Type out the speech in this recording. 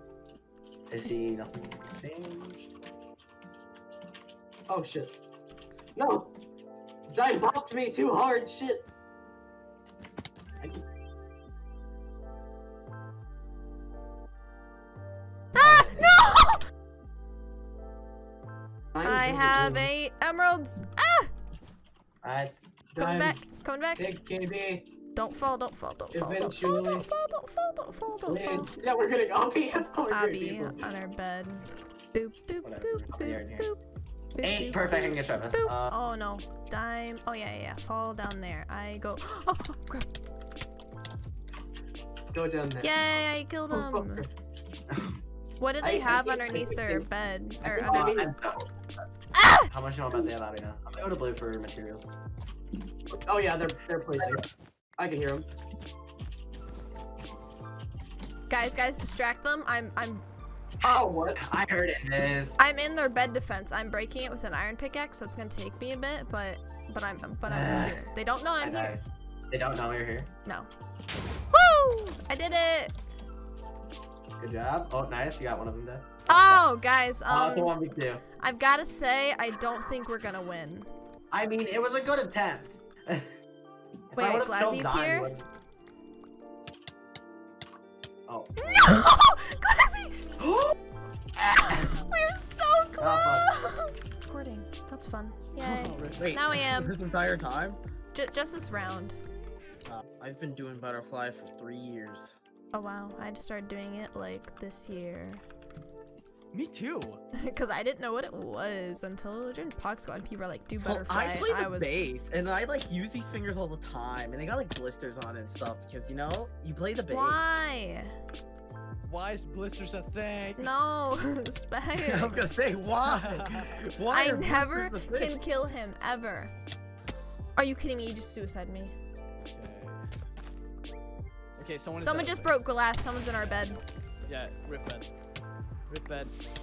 I see nothing changed. Oh shit. No! Die bopped me too hard, shit! Have move. eight emeralds. Ah! Nice. Coming back. Coming back. Big KB. Don't fall. Don't fall. Don't fall. Don't fall. Don't fall. Don't fall. Don't fall. Don't fall. Yeah, we're getting Abby. Oh, Abby on our bed. Boop boop boop I'll be right boop boop. Eight perfect. I boop, can get sharpness. boop. Uh, Oh no. Dime. Oh yeah, yeah, yeah. Fall down there. I go. Oh, oh crap. Go down there. Yay! I killed Oh, him. What did they I have underneath their bed or underneath? I'm so- Ah! How much you know about they have Abby now? I'm gonna go to blue for materials. Oh yeah, they're they're placing. I can hear them. Guys, guys, distract them. I'm I'm Oh what? I heard it is. I'm in their bed defense. I'm breaking it with an iron pickaxe, so it's gonna take me a bit, but but I'm but I'm here. They don't know I'm here. They don't know you're here. No. Woo! I did it. Good job. Oh, nice. You got one of them dead. Oh, guys, Oh, it's a um, 1v2. I've got to say, I don't think we're gonna win. I mean, it was a good attempt. If I Wait, Glazy's here? would've- Oh. No! Classy! We're so Oh, close! Recording. That's fun. Yay. Wait, Now I am. This entire time? J just this round. Uh, I've been doing butterfly for three years. Oh wow, I just started doing it like this year. Me too. Because I didn't know what it was until during POG Squad. People are like, do Well, butterfly. I play the was. bass, and I like use these fingers all the time, and they got like blisters on it and stuff because you know you play the bass. Why? Why is blisters a thing? No, I was spag. gonna say why. why I never blisters a thing? can kill him ever. Are you kidding me? You just suicide me. Okay. Okay, someone. Someone just broke glass. Someone's in our bed. Yeah, rip bed. Rip bed.